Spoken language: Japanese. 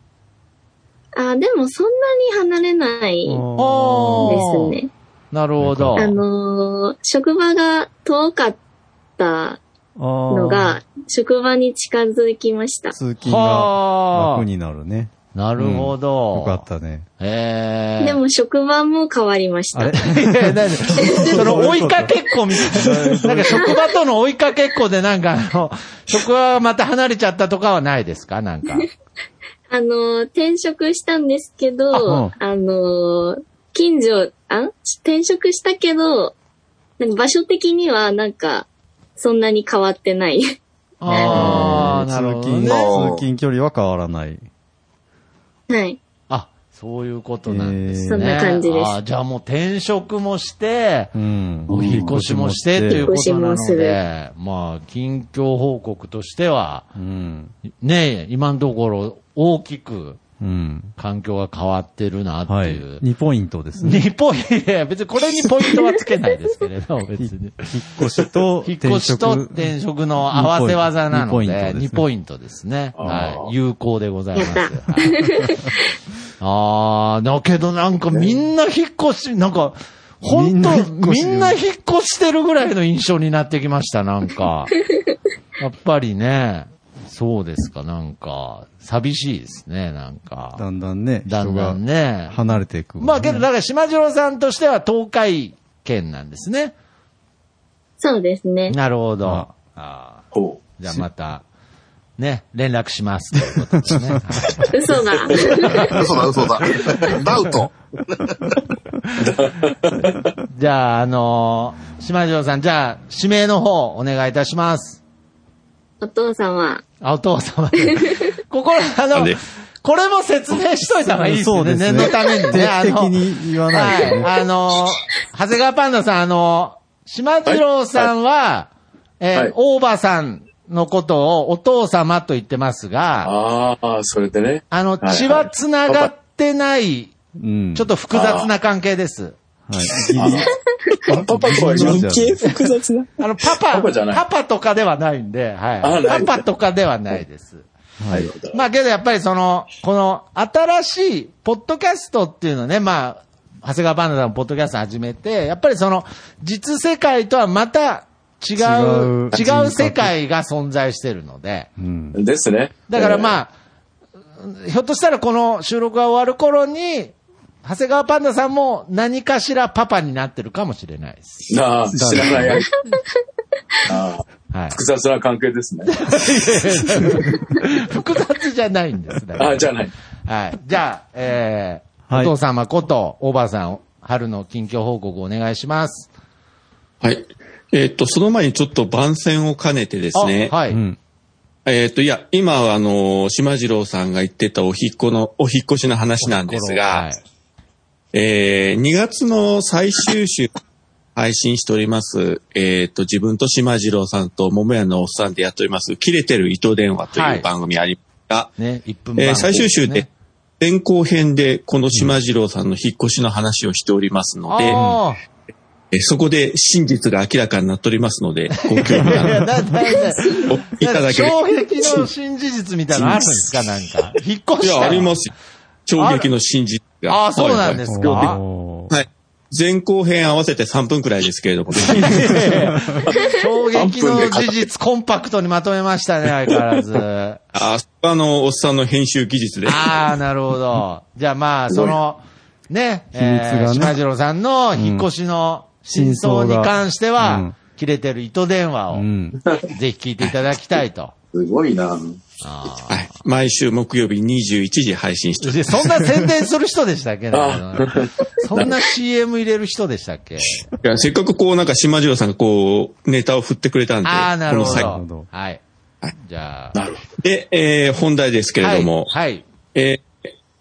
あ、でもそんなに離れないであすおーね。なるほど。あのー、職場が遠かったあーのが、職場に近づきました。通勤が楽になるね。なるほど。よかったね。えー。でも職場も変わりました。いや、なんでその追いかけっこみたいな。な んか職場との追いかけっこでなんかあの、職場がまた離れちゃったとかはないですかなんか。あのー、転職したんですけど、ああのー、近所、あ転職したけど、なんか場所的にはなんか、そんなに変わってない。 ああ、なるほど、通ね。勤、通勤距離は変わらない。はい。あ、そういうことなんですね。そんな感じですあーじゃあもう転職もして、うん。お引っ越しもしてというう。ことなお引っ越しもすのでる、まあ、近況報告としては、うん。ねえ、今のところ大きくうん。環境が変わってるなってはい。いう。 2ポイントですね。 2ポイント、いや、別にこれにポイントはつけないですけれど、別に。引っ越しと引っ転越し職。と転職の合わせ技なので、2 2ポポイイントですね。あーはい。有効でございます。やはっい、あー、だけどなんかみんな引っ越し、なんか、本当みみんんなな引っ越してるぐらいの印象になってきました、なん か。やっぱりね、そうですか、なんか、寂しいですね、なんだか。んだんね、だ人んだがんね。離れていく。まあけど、だから島次郎さんとしては東海圏なんですね。そうですね。なるほど。あああほじゃあまた、ね、連絡しますということ ですね。はい嘘だ。 嘘だ、嘘だ。ダウト。じゃあ、あのー島次郎さん、じゃあ、指名の方、お願いいたします。お父さんは、あ、お父様 で。ここ、あの、これも説明しといた方がいいですそね。うですね念のためにね。あ定期の的に言わないとねはい。あのー長谷川パンダさん、あのー島次郎さんは、えーはい大場さんのことをお父様と言ってますう。が、ああ、それで ね。あの、いはい血は繋がってない、うん。ちょっと複雑な関係です。はい。ギリパパとは言わなういん余計複雑だ。あの、パパ、パパじゃないパパとかではないんで、はあい。ないパパとかではないです。はい。まあけどやっぱりその、この新しい、ポッドキャストっていうのね、まあ、長谷川バナナのポッドキャスト始めて、やっぱりその、実世界とはまた違う、違違うう世界が存在してるので、うん。ですね。だからあ、まあ、ひょっとしたらこの収録が終わる頃に、長谷川パンダさんも何かしらパパになってるかもしれないです。なあ、知らない。ああ、はい。複雑な関係ですね。複雑じゃないんですね。ああ、じゃない。はい。じゃあ、えーはいお父様こと、おばあさん、春の近況報告お願いします。はい。えーっと、その前にちょっと番宣を兼ねてですね。あはい、うん。えーっと、いや、今はあの、島次郎さんが言ってたお引っ越の、お引っ越しの話なんですが、はいえー2月の最終週、配信しております、えーっと、自分と島次郎さんと桃屋のおっさんでやっております、切れてる糸電話とはいいう番組ありますが、ね、1分えー番組最終週すでね。、前後編で、この島次郎さんの引っ越しの話をしておりますので、あえーそこで真実が明らかになっておりますので、 ご興あ、い味やいや、あだ、だ、だ、の、いただければ衝撃の新事実みたいなのあるんですかなんか。引っ越いしたや、あらりますよ。衝撃の真実が。。ああ、そうなんですすか。おーはい。前後編合わせて3分くらいですけれども、ね、衝撃の事実コンパクトにまとめましたね、相変わらず。あ、あの、おっさんの編集技術で。ああ、なるほ ど。じゃあまあ、その、ね、秘密がねえー島次郎さんの引っ越しの真相に関しては、うん切れてる糸電話を、うん。 ぜひ聞いていただきたいと。すごいな。あはい。毎週木曜日21時配信しておりでます。そんな宣伝する人でした っけそんな CM 入れる人でしたっ けいやせっかくこうなんか島次郎さんがこうネタを振ってくれたんで、ああ、なるほこのほどど。はい。じゃあ、際で、えー本題ですけれども、はい。はいえー